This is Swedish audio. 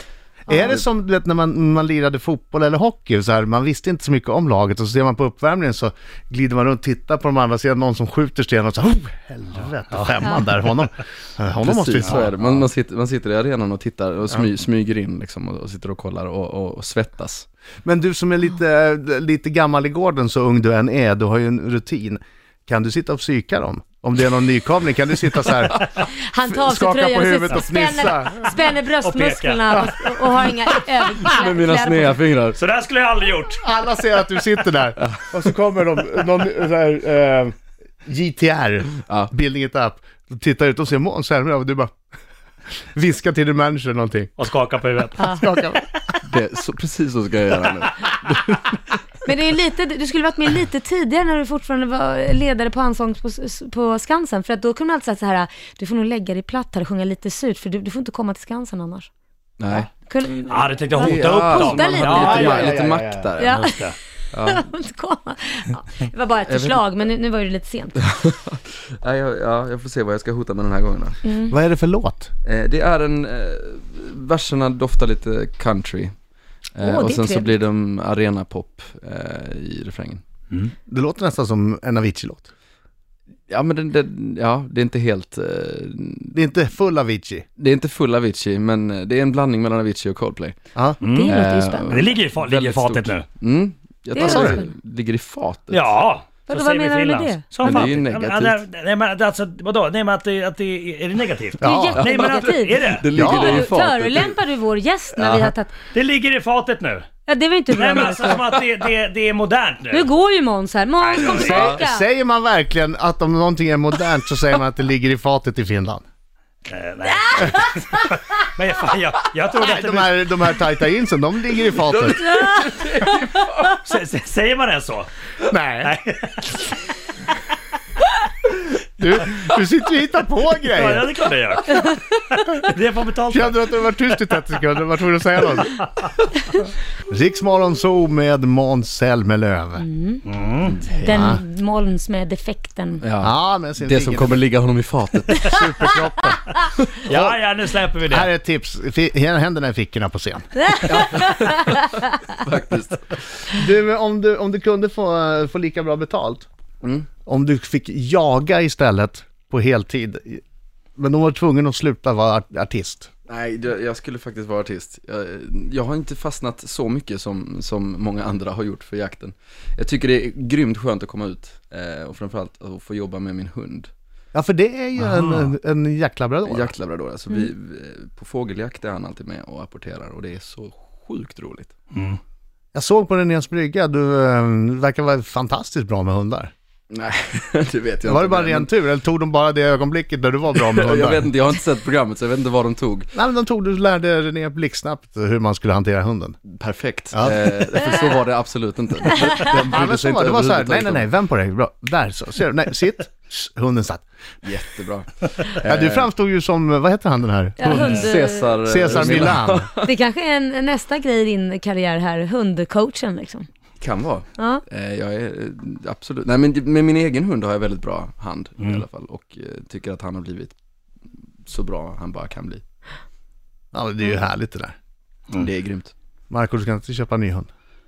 Är det som du vet, när man, man lirade fotboll eller hockey, så här, man visste inte så mycket om laget och så ser man på uppvärmningen så glider man runt och tittar på de andra, ser någon som skjuter sten och så här, oh, helvete, femman där, honom, honom måste vi Precis, så är ta. det. Man, man, sitter, man sitter i arenan och tittar och smy, smyger in liksom och, och sitter och kollar och, och, och svettas. Men du som är lite, lite gammal i gården, så ung du än är, du har ju en rutin. Kan du sitta och psyka dem? Om det är någon nykomling, kan du sitta så här? Han tar av sig Skaka på tröjan huvudet och fnissa. spänner, spänner bröstmusklerna och, och, har inga överkläder. Med mina sneda fingrar. Så där skulle jag aldrig gjort. Alla ser att du sitter där och så kommer de, någon så här, eh, JTR, Ja. Building It Up, och tittar ut och ser Måns Zelmerlöw och du bara viskar till din manager någonting. Och skaka på huvudet. Skaka. Det, så, precis så ska jag göra nu. Men det är lite, du skulle varit med lite tidigare när du fortfarande var ledare på Allsång på, på Skansen. För att då kunde man alltid säga så här, du får nog lägga dig platt här och sjunga lite surt, för du, du får inte komma till Skansen annars. Nej. Kunde, Jag hade tänkt att hota upp Ja, dem. Hota man lite. hade Ja, ja, lite, ja, lite ja, makt ja. där. Ja. Just det. inte komma. Ja, det var bara ett förslag, men nu, nu var det lite sent. Mm. Nej, jag, ja, jag får se vad jag ska hota med den här gången. då. Vad är det för låt? Eh, det är en, eh, verserna doftar lite country. Åh, det Eh, är och sen så trevligt. blir de arenapop eh, i refrängen. Det låter nästan som en Avicii-låt. Ja men den, den, ja, det är inte helt, eh, Det är inte full Avicii. det är inte full Avicii men eh, det är en blandning mellan Avicii och Coldplay. Ja. Det låter ju Eh, spännande. Det ligger i, fa- ligger i Väldigt fatet stort. nu. Mm, jag Det tror är det det. ligger i fatet. Ja. så Vadå, säger vi vad i menar du med Finland. det? Som Men det är fan. ju Ja, men, negativt. ja, Nej men alltså, vadå? Nej men att det, att det är det negativt? Det är Ja. Nej men att, är jättenegativt. det? Det ligger Ja. i Föro- fatet. Förolämpar du vår gäst när vi har tagit... Det ligger i fatet nu. Ja, det var ju inte bra. Nej men Marco. alltså som att det, det, det är modernt nu. Nu går ju Måns här. Måns, kom Ja. tillbaka! Säger man verkligen att om någonting är modernt så säger man att det ligger i fatet i Finland? Eh, nej. men fan, jag, jag trodde att det De här, de här tajta jeansen, de ligger i fatet. S- s- Säger man ens så? Nej. Du, du sitter och hittar på Ja, ja, grejer. det är klart jag gör. Det får betalt för. Kände du att du var tyst i 30 sekunder? Var tvungen att säga något? Riksmorgon Zoo med Måns Zelmerlöw. Den Måns med defekten. Ja. Ja, men sin Det som egen- kommer ligga honom i fatet. superkroppen. Ja, ja, nu släpper vi Här det. är ett tips. Fi- Händerna i fickorna på scen. faktiskt. Du, om du, om du kunde få, få lika bra betalt, Mm. om du fick jaga istället på heltid, men de var tvungen att sluta vara art- artist. Nej, det, jag skulle faktiskt vara artist. Jag, jag har inte fastnat så mycket som, som många andra har gjort för jakten. Jag tycker det är grymt skönt att komma ut eh, och framförallt att få jobba med min hund. Ja, för det är ju en, en, en En jacklabrador. jaktlabrador, alltså vi, Mm. vi- på fågeljakt är han alltid med och apporterar och det är så sjukt roligt. Jag såg på Renés brygga, du eh, verkar vara fantastiskt bra med hundar. Nej, det vet jag Var det inte. bara men- ren tur, eller tog de bara det ögonblicket där du var bra med hundar? Jag vet inte, jag har inte sett programmet så jag vet inte vad de tog. Nej, men de tog, du lärde René blixtsnabbt hur man skulle hantera hunden. Perfekt, Ja. eh, för så var det absolut inte. Den Ja, men brydde så sig var inte det, det var så här, överhuvudtaget nej, nej, om- nej, vänd på dig, bra, där så, ser du, nej, sitt, Sh, hunden satt. Jättebra. Ja, du framstod ju som, vad heter han den här? Ja, hund, Cesar, eh, Cesar Milan. Det kanske är en, en nästa grej i din karriär här, hundcoachen liksom. Kan vara. Ja. Eh, Jag är eh, absolut, nej men med min egen hund har jag väldigt bra hand i alla fall och eh, tycker att han har blivit så bra han bara kan bli. Ja, men det är ju härligt det där. Det är grymt. Marco, du ska inte köpa en ny hund?